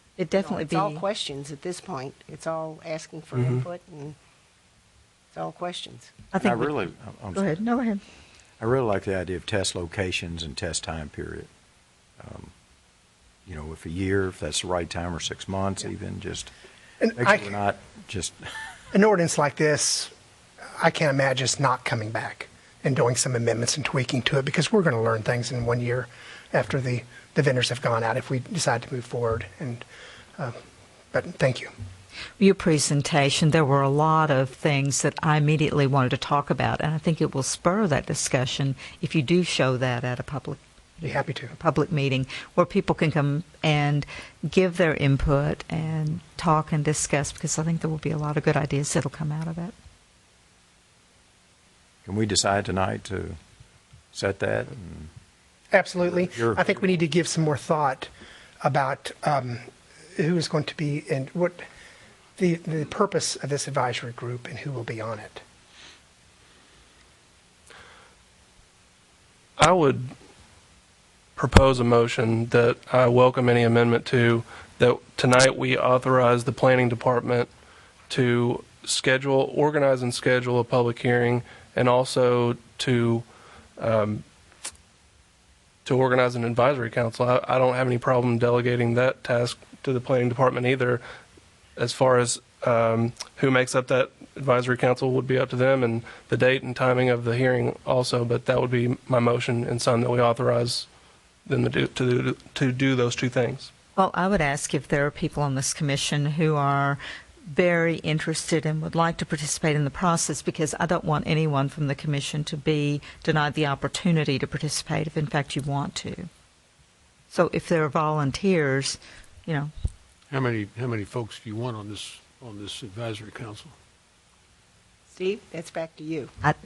It'd Mm-hmm. definitely It's all be, questions at this point. It's all asking for Mm-hmm. input and it's all questions. I I think, we- really, I'm- I'm go sorry. ahead, no, go ahead. I really like the idea of test locations and test time period. Um, You know, if a year, if that's the right time, or six months even, just And make I- sure we're not just, An ordinance like this, I can't imagine it's not coming back and doing some amendments and tweaking to it because we're going to learn things in one year after the, the vendors have gone out if we decide to move forward. And, uh, but thank you. Your presentation, there were a lot of things that I immediately wanted to talk about, and I think it will spur that discussion if you do show that at a public Be happy to. a public meeting where people can come and give their input and talk and discuss because I think there will be a lot of good ideas that'll come out of it. can we decide tonight to set that? And Absolutely. You're- I think we need to give some more thought about um, who is going to be and what the, the purpose of this advisory group and who will be on it. I would propose a motion that I welcome any amendment to, that tonight we authorize the planning department to schedule, organize and schedule a public hearing, and also to, um, to organize an advisory council. I, I don't have any problem delegating that task to the planning department either. As far as, um, who makes up that advisory council would be up to them and the date and timing of the hearing also, but that would be my motion and sign that we authorize them to do, to, do- to do those two things. Well, I would ask if there are people on this commission who are very interested and would like to participate in the process because I don't want anyone from the commission to be denied the opportunity to participate if in fact you want to. So if there are volunteers, you know, How many, how many folks do you want on this, on this advisory council? Steve, that's back to you. I,